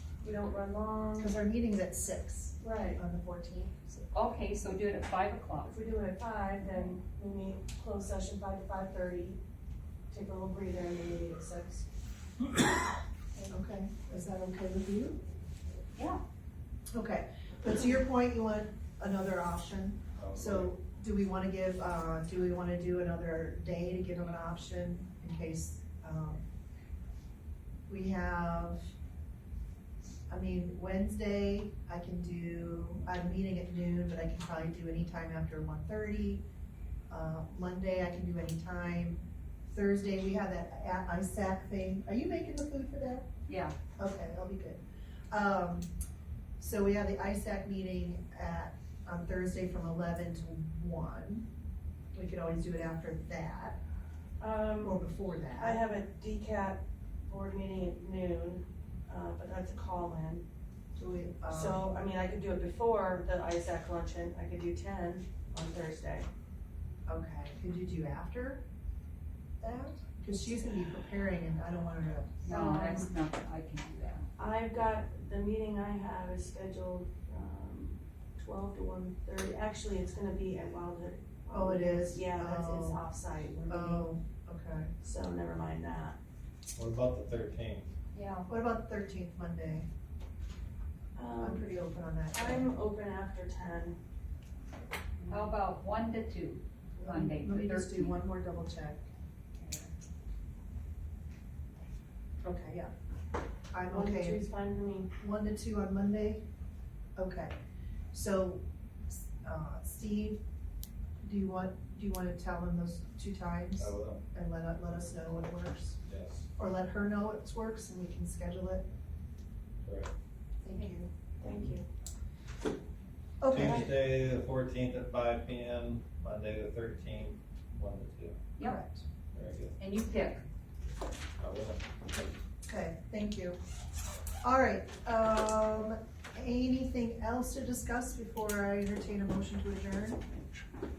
We don't run long. Cause our meeting's at six Right. on the fourteenth. Okay, so do it at five o'clock. If we do it at five, then we meet, close session five to five thirty, take a little breather and then meet at six. Okay, is that okay with you? Yeah. Okay, but to your point, you want another option, Um, so do we wanna give, uh, do we wanna do another day to give them an option in case, um, we have, I mean, Wednesday, I can do, I'm meeting at noon, but I can probably do any time after one thirty. Uh, Monday, I can do any time. Thursday, we have that a- ISAC thing. Are you making the food for that? Yeah. Okay, I'll be good. Um, so we have the ISAC meeting at, on Thursday from eleven to one. We could always do it after that, or Um, before that. I have a DCAT board meeting at noon, uh, but that's a call-in. Do we, um, So, I mean, I could do it before the ISAC luncheon, I could do ten on Thursday. Okay, could you do after that? Cause she's gonna be preparing and I don't want her No, that's not, I can do that. I've got, the meeting I have is scheduled, um, twelve to one thirty, actually, it's gonna be at Wildwood. Oh, it is? Yeah, that's, it's Oh. offsite, we're to, meeting, oh, okay. so never mind that. What about the thirteenth? Yeah. What about the thirteenth Monday? I'm Um, pretty open on that. I'm open after ten, How about one to two? Monday, Let me just do 13th. one more double check. Okay, yeah. I'm one to okay, two's fine for me. one to two on Monday? Okay, so, uh, Steve, do you want, do you wanna tell him those two times? I will, And let, let us know what works, yes, or let her know it works and we can schedule it? correct. Thank you. Thank you. Okay, Tuesday, the fourteenth at five P M, Monday, the thirteenth, one to two. Yep. correct. Very good. And you pick. I will. Okay, thank you. All right, um, anything else to discuss before I entertain a motion to adjourn?